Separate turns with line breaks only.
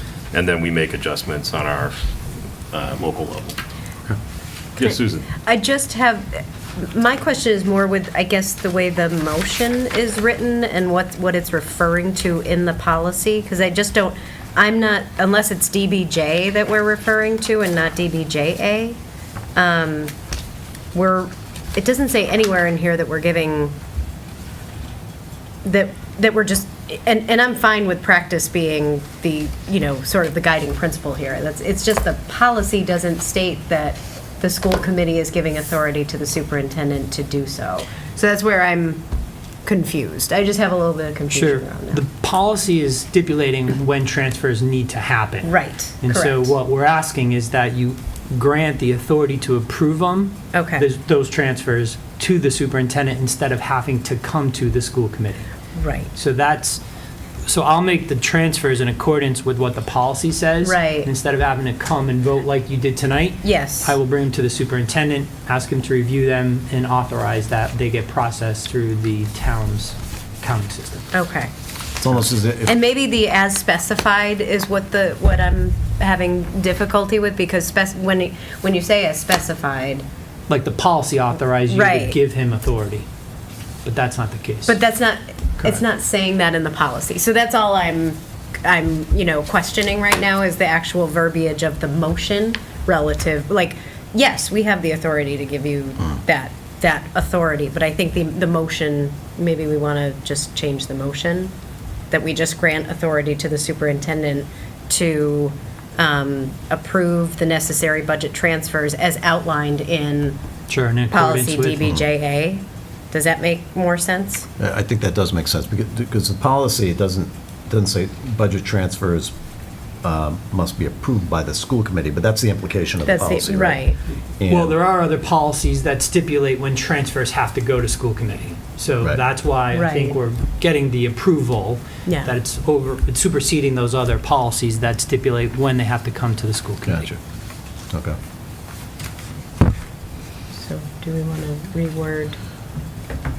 and then we make adjustments on our uh, local level. Yes, Susan?
I just have, my question is more with, I guess, the way the motion is written and what, what it's referring to in the policy, because I just don't, I'm not, unless it's DBJ that we're referring to and not DBJA, um, we're, it doesn't say anywhere in here that we're giving, that, that we're just, and, and I'm fine with practice being the, you know, sort of the guiding principle here. That's, it's just the policy doesn't state that the school committee is giving authority to the superintendent to do so. So that's where I'm confused. I just have a little bit of
Sure.
confusion around
The
that.
policy is stipulating when transfers need to happen.
Right,
And so
correct.
what we're asking is that you grant the authority to approve them.
Okay.
Those transfers to the superintendent instead of having to come to the school committee.
Right.
So that's, so I'll make the transfers in accordance with what the policy says.
Right.
Instead of having to come and vote like you did tonight.
Yes.
I will bring them to the superintendent, ask him to review them and authorize that they get processed through the town's counting system.
Okay.
It's almost as if,
And maybe the as specified is what the, what I'm having difficulty with, because spec, when, you- when you say as specified,
like the policy authorized you to
Right.
give him authority, but that's not the case.
But that's not, it's
Correct.
not saying that in the policy. So that's all I'm, I'm, you know, questioning right now is the actual verbiage of the motion relative, like, yes, we have the authority to give you
Hmm.
that, that authority, but I think the, the motion, maybe we want to just change the motion, that we just grant authority to the superintendent to um, approve the necessary budget transfers as outlined in
Sure, in accordance
policy
with-
DBJA. Does that make more sense?
I think that does make sense, because because the policy doesn't, doesn't say budget transfers um, must be approved by the school committee, but that's the implication of the
That's the-
policy,
right.
right?
Well,
And-
there are other policies that stipulate when transfers have to go to school committee. So
Right.
that's why I think
Right.
we're getting the approval
Yeah.
that it's over, it's superseding those other policies that stipulate when they have to come to the school committee.
Gotcha. Okay.
So do we want to reword?